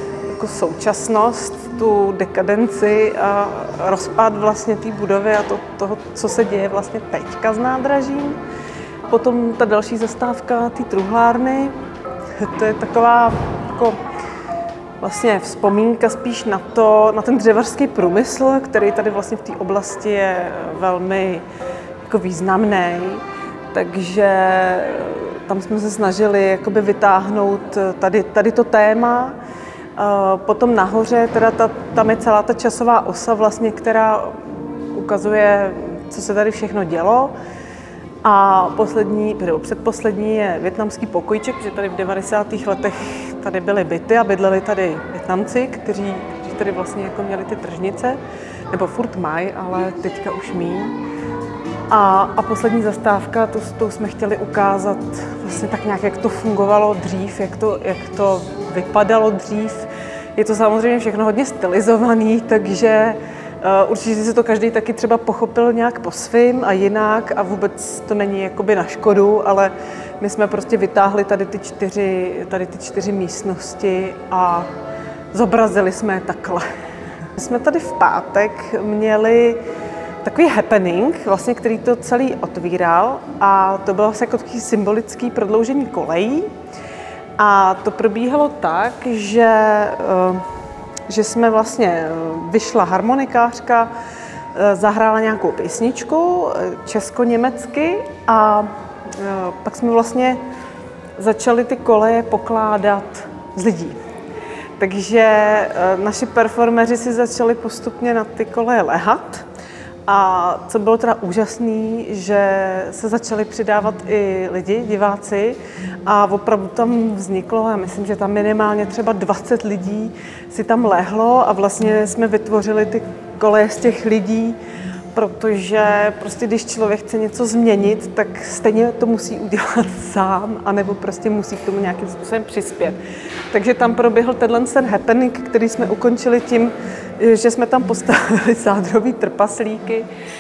jako současnost, tu dekadenci a rozpad vlastně té budovy a to, toho, co se děje vlastně teďka s nádražím. Potom ta další zastávka, ty truhlárny, to je taková jako vlastně vzpomínka spíš na to, na ten dřevařský průmysl, který tady vlastně v té oblasti je velmi jako významný. Takže tam jsme se snažili jakoby vytáhnout tady, tady to téma Potom nahoře, teda ta, tam je celá ta časová osa, vlastně, která ukazuje, co se tady všechno dělo. A poslední, předposlední je větnamský pokojček, že tady v 90. letech tady byly byty a bydleli tady Větnamci, kteří, kteří tady vlastně jako měli ty tržnice, nebo furt mají, ale teďka už mí. A, a poslední zastávka, to, to jsme chtěli ukázat vlastně tak nějak, jak to fungovalo dřív, jak to, jak to vypadalo dřív. Je to samozřejmě všechno hodně stylizovaný, takže uh, určitě si to každý taky třeba pochopil nějak po svým a jinak a vůbec to není jakoby na škodu, ale my jsme prostě vytáhli tady ty čtyři, tady ty čtyři místnosti a zobrazili jsme je takhle. My jsme tady v pátek měli takový happening, vlastně, který to celý otvíral a to bylo vlastně jako takový symbolický prodloužení kolejí. A to probíhalo tak, že, eh, že jsme vlastně, eh, vyšla harmonikářka, eh, zahrála nějakou písničku česko-německy a pak jsme vlastně začali ty koleje pokládat z lidí. Takže naši performeři si začali postupně na ty koleje lehat a co bylo teda úžasné, že se začali přidávat i lidi, diváci a opravdu tam vzniklo, já myslím, že tam minimálně třeba 20 lidí si tam lehlo a vlastně jsme vytvořili ty koleje z těch lidí, protože prostě když člověk chce něco změnit, tak stejně to musí udělat sám, anebo prostě musí k tomu nějakým způsobem přispět. Takže tam proběhl tenhle ten happening, který jsme ukončili tím, že jsme tam postavili sádrový trpaslíky,